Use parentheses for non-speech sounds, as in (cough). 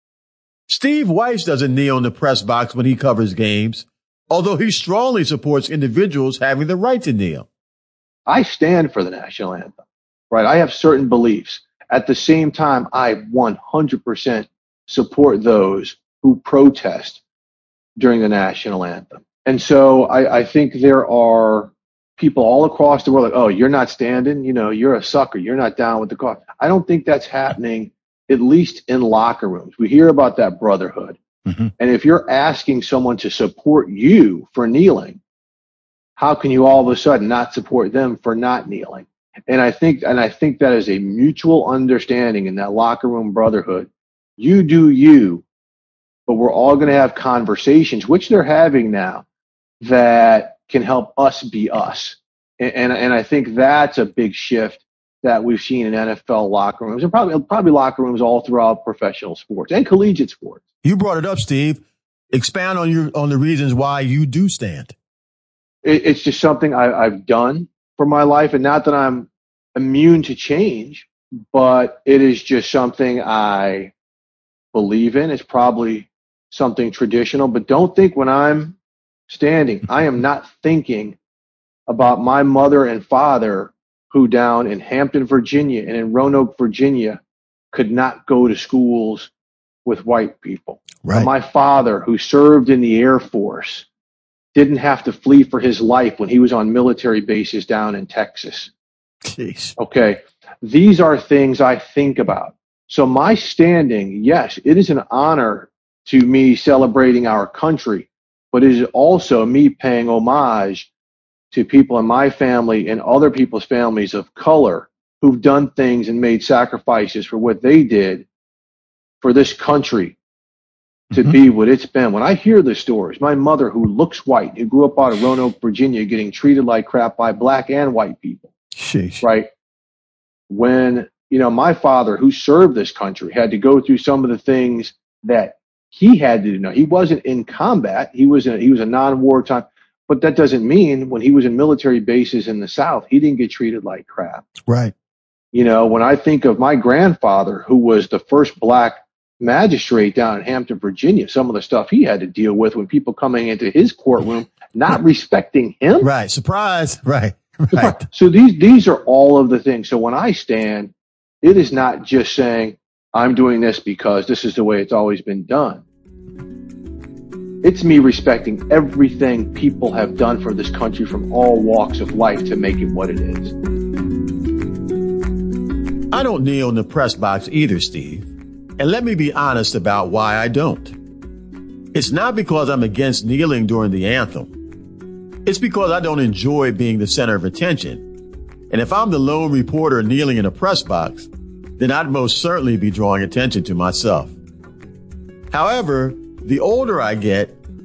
Steve Wyche doesn't kneel in the press box when he covers games although he strongly supports individuals having the right to kneel. I stand for the national anthem, right? I have certain beliefs. At the same time, I 100% support those who protest during the national anthem. And so I, I think there are people all across the world like, oh, you're not standing, you know, you're a sucker, you're not down with the cause. I don't think that's happening, at least in locker rooms. We hear about that brotherhood. Mm-hmm. And if you're asking someone to support you for kneeling, how can you all of a sudden not support them for not kneeling? And I think, and I think that is a mutual understanding in that locker room brotherhood. You do you, but we're all going to have conversations, which they're having now, that can help us be us. And, and, and I think that's a big shift that we've seen in NFL locker rooms and probably probably locker rooms all throughout professional sports and collegiate sports. You brought it up, Steve. Expound on your on the reasons why you do stand. It, it's just something I, I've done for my life, and not that I'm immune to change, but it is just something I believe in. It's probably something traditional, but don't think when I'm standing, I am not thinking about my mother and father who down in Hampton, Virginia and in Roanoke, Virginia could not go to schools with white people. Right. My father, who served in the Air Force, didn't have to flee for his life when he was on military bases down in Texas. Jeez. Okay. These are things I think about. So my standing, yes, it is an honor to me celebrating our country, but it is also me paying homage to people in my family and other people's families of color who've done things and made sacrifices for what they did for this country to mm-hmm. be what it's been. When I hear the stories, my mother, who looks white, who grew up out of Roanoke, Virginia, getting treated like crap by black and white people, Sheesh. right? When you know my father, who served this country, had to go through some of the things that he had to know. He wasn't in combat; he was a, he was a non-wartime. But that doesn't mean when he was in military bases in the South, he didn't get treated like crap. Right. You know, when I think of my grandfather, who was the first black magistrate down in Hampton, Virginia, some of the stuff he had to deal with when people coming into his courtroom not (laughs) respecting him. Right. Surprise. (laughs) Right. Right. (laughs) So these these are all of the things. So when I stand, it is not just saying I'm doing this because this is the way it's always been done. It's me respecting everything people have done for this country from all walks of life to make it what it is. I don't kneel in the press box either, Steve. And let me be honest about why I don't. It's not because I'm against kneeling during the anthem. It's because I don't enjoy being the center of attention. And if I'm the lone reporter kneeling in a press box, then I'd most certainly be drawing attention to myself. However, the older I get,